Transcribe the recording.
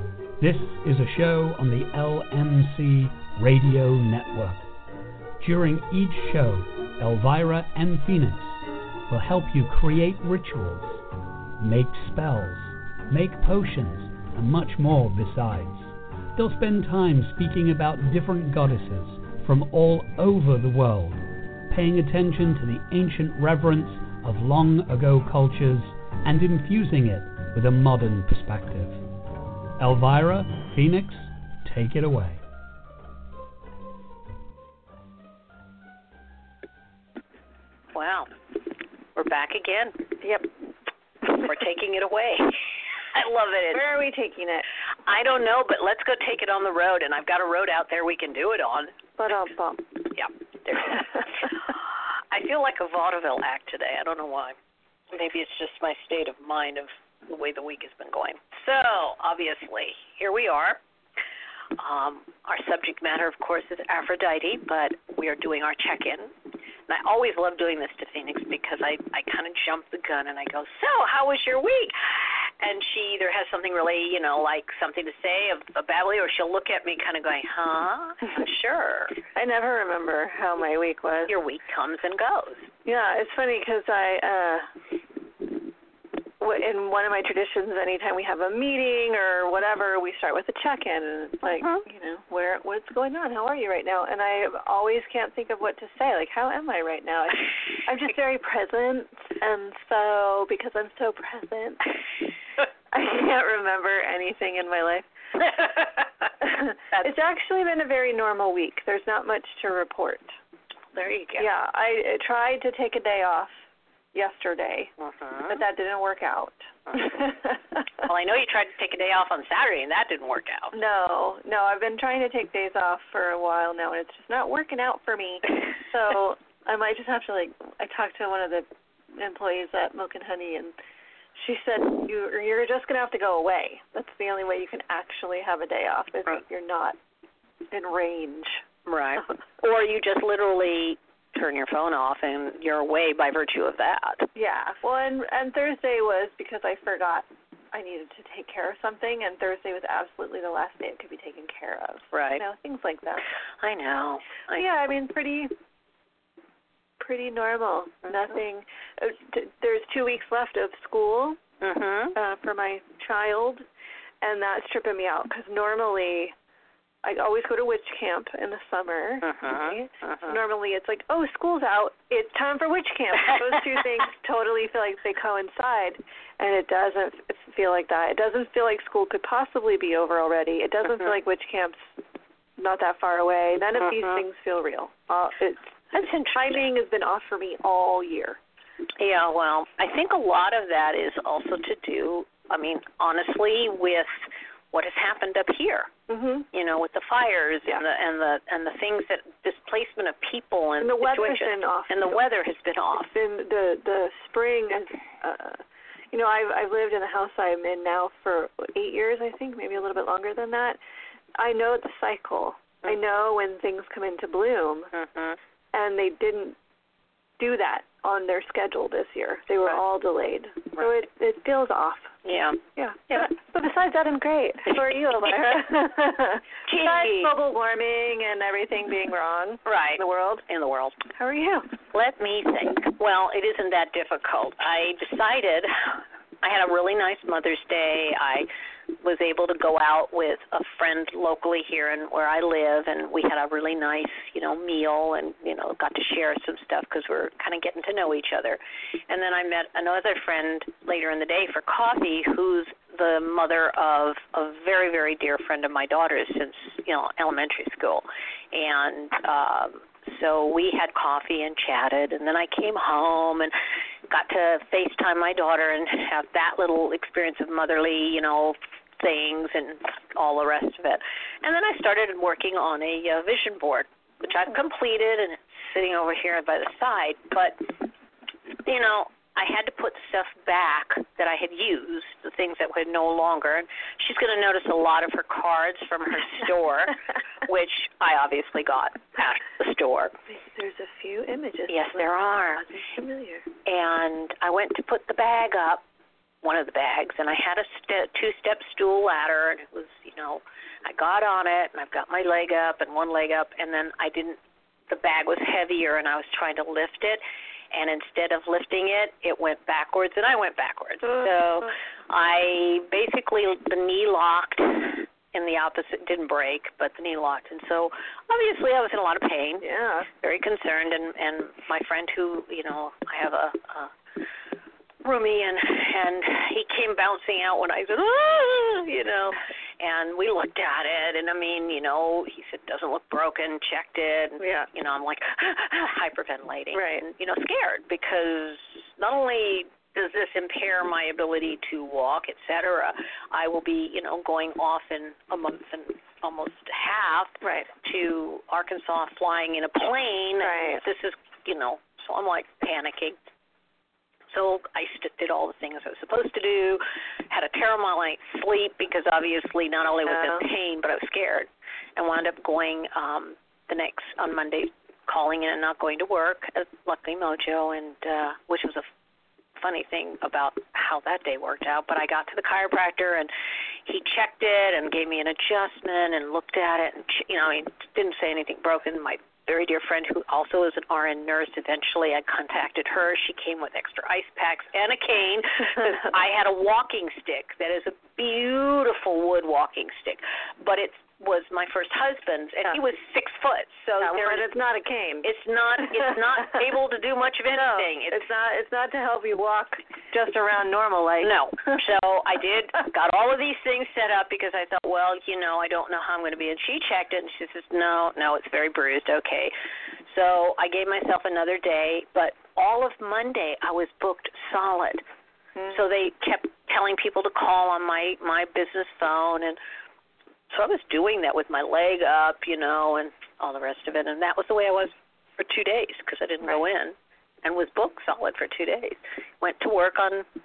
This is a show on the LMC Radio Network. During each show, Elvira and Phoenix will help you create rituals, make spells, make potions, and much more besides. They'll spend time speaking about different goddesses from all over the world, paying attention to the ancient reverence of long ago cultures and infusing it with a modern perspective. Elvira, Phoenix, take it away. Wow. We're back again. Yep. We're taking it away. I love it. Where are we taking it? I don't know, but let's go take it on the road. And I've got a road out there we can do it on. But um, bum. Yeah. There. I feel like a vaudeville act today. I don't know why. Maybe it's just my state of mind of the way the week has been going. So, obviously, here we are. Um, our subject matter, of course, is Aphrodite, but we are doing our check in. And I always love doing this to Phoenix because I, I kind of jump the gun and I go, So, how was your week? And she either has something really, you know, like something to say, a, a babbly, or she'll look at me kind of going, Huh? I'm sure. I never remember how my week was. Your week comes and goes. Yeah, it's funny because I, uh, w- in one of my traditions, anytime we have a meeting or whatever, we start with a check-in and it's like, Mhm. you know, where what's going on? How are you right now? And I always can't think of what to say. Like, how am I right now? I'm just very present, and so because I'm so present, I can't remember anything in my life. That's, it's actually been a very normal week. There's not much to report. there you go. Yeah, I uh, tried to take a day off yesterday, Mhm. but that didn't work out. Well, I know you tried to take a day off on Saturday, and that didn't work out. no, no, I've been trying to take days off for a while now, and it's just not working out for me. So I might just have to like. I talked to one of the employees at Milk and Honey, and she said you you're just gonna have to go away. That's the only way you can actually have a day off is if you're not in range. Right. Or you just literally turn your phone off, and you're away by virtue of that. Yeah. Well, and and Thursday was because I forgot I needed to take care of something, and Thursday was absolutely the last day it could be taken care of. You Right. know, things like that. I know. I, yeah, I mean, pretty, pretty normal. Mhm. Nothing. Uh, t- there's two weeks left of school Mhm. uh, for my child, and that's tripping me out because normally I always go to witch camp in the summer. Mhm. Mhm. Normally it's like, oh, school's out. It's time for witch camp. Those two things totally feel like they coincide, and it doesn't f- feel like that. It doesn't feel like school could possibly be over already. It doesn't Mhm. feel like witch camp's not that far away. None of these Mhm. things feel real. Uh, it's That's interesting. timing has been off for me all year. Yeah, well, I think a lot of that is also to do, I mean, honestly, with what has happened up here. Mhm. You know, with the fires Yeah. and the and the and the things that displacement of people and, And the weather's situations. been off. and the weather has been off. It's been the the spring is uh you know i've i've lived in the house i'm in now for eight years i think maybe a little bit longer than that i know the cycle i know when things come into bloom Mhm. and they didn't do that on their schedule this year they were Right. all delayed so Right. it it feels off Yeah. yeah Yeah. but, but besides that i'm great how are you elvira besides Gee. global warming and everything being wrong Right. in the world In the world. how are you Let me think. Well, it isn't that difficult. I decided I had a really nice Mother's Day. I was able to go out with a friend locally here and where I live, and we had a really nice, you know, meal, and you know, got to share some stuff because we're kind of getting to know each other. And then I met another friend later in the day for coffee, who's the mother of a very, very dear friend of my daughter's since you know elementary school, and um, so we had coffee and chatted, and then I came home and got to FaceTime my daughter and have that little experience of motherly, you know, things and all the rest of it. And then I started working on a uh, vision board, which I've completed and it's sitting over here by the side. But you know, I had to put stuff back that I had used, the things that were no longer. And she's going to notice a lot of her cards from her store, which I obviously got at the store. There's a few images. Yes, that there look are. Familiar. And I went to put the bag up, one of the bags, and I had a ste- two-step stool ladder, and it was, you know, I got on it, and I've got my leg up and one leg up, and then I didn't. The bag was heavier, and I was trying to lift it, and instead of lifting it, it went backwards, and I went backwards. So I basically the knee locked in the opposite didn't break, but the knee locked, and so obviously I was in a lot of pain yeah. very concerned and and my friend who you know i have a, a roomie and and he came bouncing out when i said ah! you know and we looked at it and i mean you know he said doesn't look broken checked it and Yeah. you know i'm like hyperventilating Right. and you know scared because not only does this impair my ability to walk etc i will be you know going off in a month and almost half Right. to Arkansas flying in a plane. Right. This is, you know, so I'm like panicking. So I st- did all the things I was supposed to do, had a terrible night's sleep because obviously not only was Yeah. it pain, but I was scared and wound up going um the next on Monday calling in and not going to work at Luckily Mojo and uh which was a funny thing about how that day worked out, but I got to the chiropractor and he checked it and gave me an adjustment and looked at it and ch- you know he didn't say anything broken. My very dear friend who also is an RN nurse eventually I contacted her. She came with extra ice packs and a cane. 'cause I had a walking stick that is a beautiful wood walking stick, but it was my first husband's and he Yeah. was six foot, so Yeah, there but is it's not a cane. it's not it's not able to do much of no, anything. It's it's not. It's not to help you walk just around normal like. No. So I did got all of these things set up because I thought, well, you know, I don't know how I'm going to be. And she checked it and she says, no, no, it's very bruised. Okay. So I gave myself another day, but all of Monday I was booked solid. Mm. So they kept telling people to call on my my business phone and so I was doing that with my leg up, you know, and all the rest of it and that was the way I was for 2 days because I didn't go in and was booked solid for 2 days. Went to work on